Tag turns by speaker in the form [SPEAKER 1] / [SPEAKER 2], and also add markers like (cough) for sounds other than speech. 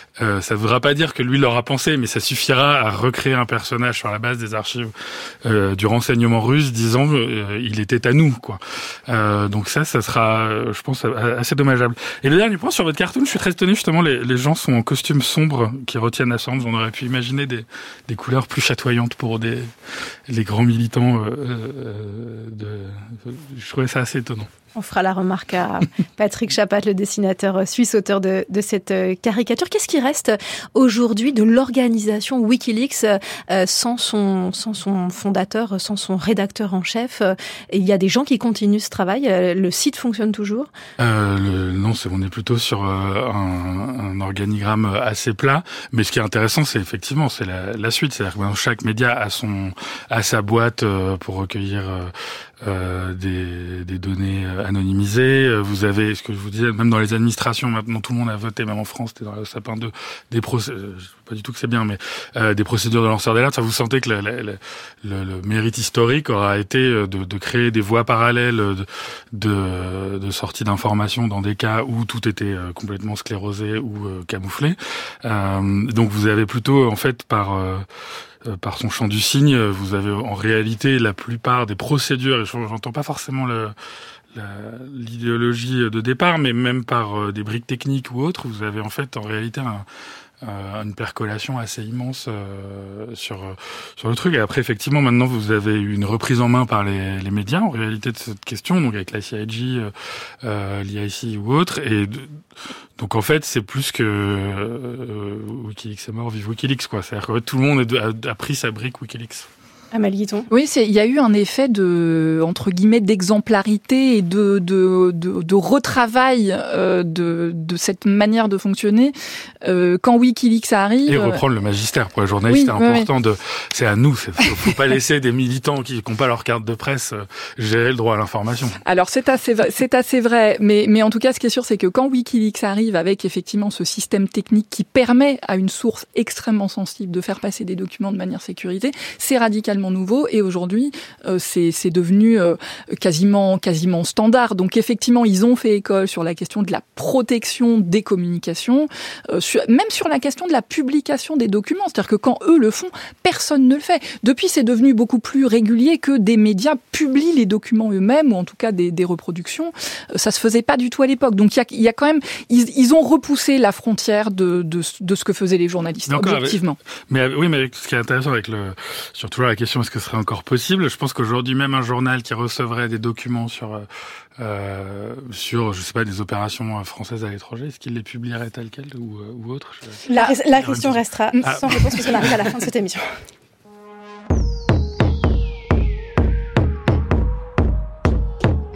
[SPEAKER 1] euh, ça ne voudra pas dire que lui l'aura pensé, mais ça suffira à recréer un personnage sur la base des archives euh, du renseignement russe disant euh, il était à nous. quoi. Euh, donc ça, ça sera, je pense, assez dommageable. Et le dernier point sur votre cartoon, je suis très étonné justement, les, les gens sont en costume sombre qui retiennent Assange. On aurait pu imaginer des, des couleurs plus chatoyantes pour les grands militants. de, je trouvais ça assez étonnant.
[SPEAKER 2] On fera la remarque à (laughs) Patrick Chapat, le dessinateur suisse, auteur de, de cette euh, caricature. Qu'est-ce qui reste aujourd'hui de l'organisation Wikileaks euh, sans son, sans son fondateur, sans son rédacteur en chef? Il y a des gens qui continuent ce travail. Euh, le site fonctionne toujours?
[SPEAKER 1] Euh, Non, c'est on est plutôt sur un, un, organigramme assez plat. Mais ce qui est intéressant, c'est effectivement c'est la, la, suite. C'est-à-dire que chaque média a son a sa boîte pour recueillir euh, des, des, données anonymisées. Euh, vous avez, ce que je vous disais, même dans les administrations, maintenant tout le monde a voté, même en France, c'était dans le sapin 2, des procès, euh, pas du tout que c'est bien, mais euh, des procédures de lanceurs d'alerte. Ça vous sentez que le, le, le, mérite historique aura été de, de créer des voies parallèles de, de, de sortie d'informations dans des cas où tout était complètement sclérosé ou camouflé. donc vous avez plutôt, en fait, par euh, par son champ du signe, vous avez en réalité la plupart des procédures, et j'entends pas forcément l'idéologie de départ, mais même par euh, des briques techniques ou autres, vous avez en fait en réalité un, euh, une percolation assez immense euh, sur sur le truc. Et après, effectivement, maintenant, vous avez une reprise en main par les, les médias en réalité de cette question, donc avec la CIG, euh, l'IIC ou autre. Et donc en fait, c'est plus que euh, WikiLeaks est mort, vive WikiLeaks, quoi. C'est-à-dire que tout le monde a, a pris sa brique WikiLeaks.
[SPEAKER 3] Oui, il y a eu un effet de entre guillemets d'exemplarité et de de, de, de retravail euh, de, de cette manière de fonctionner euh, quand WikiLeaks arrive.
[SPEAKER 1] Et reprendre le magistère pour les journalistes, c'est important de. C'est à nous. Faut, faut pas laisser des militants qui n'ont pas leur carte de presse euh, gérer le droit à l'information.
[SPEAKER 3] Alors c'est assez c'est assez vrai, mais mais en tout cas, ce qui est sûr, c'est que quand WikiLeaks arrive avec effectivement ce système technique qui permet à une source extrêmement sensible de faire passer des documents de manière sécurisée, c'est radicalement nouveau et aujourd'hui euh, c'est devenu euh, quasiment quasiment standard. Donc effectivement, ils ont fait école sur la question de la protection des communications, euh, même sur la question de la publication des documents. C'est-à-dire que quand eux le font, personne ne le fait. Depuis, c'est devenu beaucoup plus régulier que des médias publient les documents eux-mêmes ou en tout cas des, des reproductions. Ça se faisait pas du tout à l'époque. Donc il y a, y a, quand même, ils, ils, ont repoussé la frontière de, de, de, ce que faisaient les journalistes, objectivement.
[SPEAKER 1] mais oui, mais ce qui est intéressant avec le, surtout la question est-ce que ce serait encore possible? Je pense qu'aujourd'hui, même un journal qui recevrait des documents sur, euh, euh sur, je sais pas, des opérations françaises à l'étranger, est-ce qu'il les publierait telles quelles ou, euh, ou autre
[SPEAKER 2] La, la question restera ah. sans réponse parce qu'on arrive à la fin de cette émission.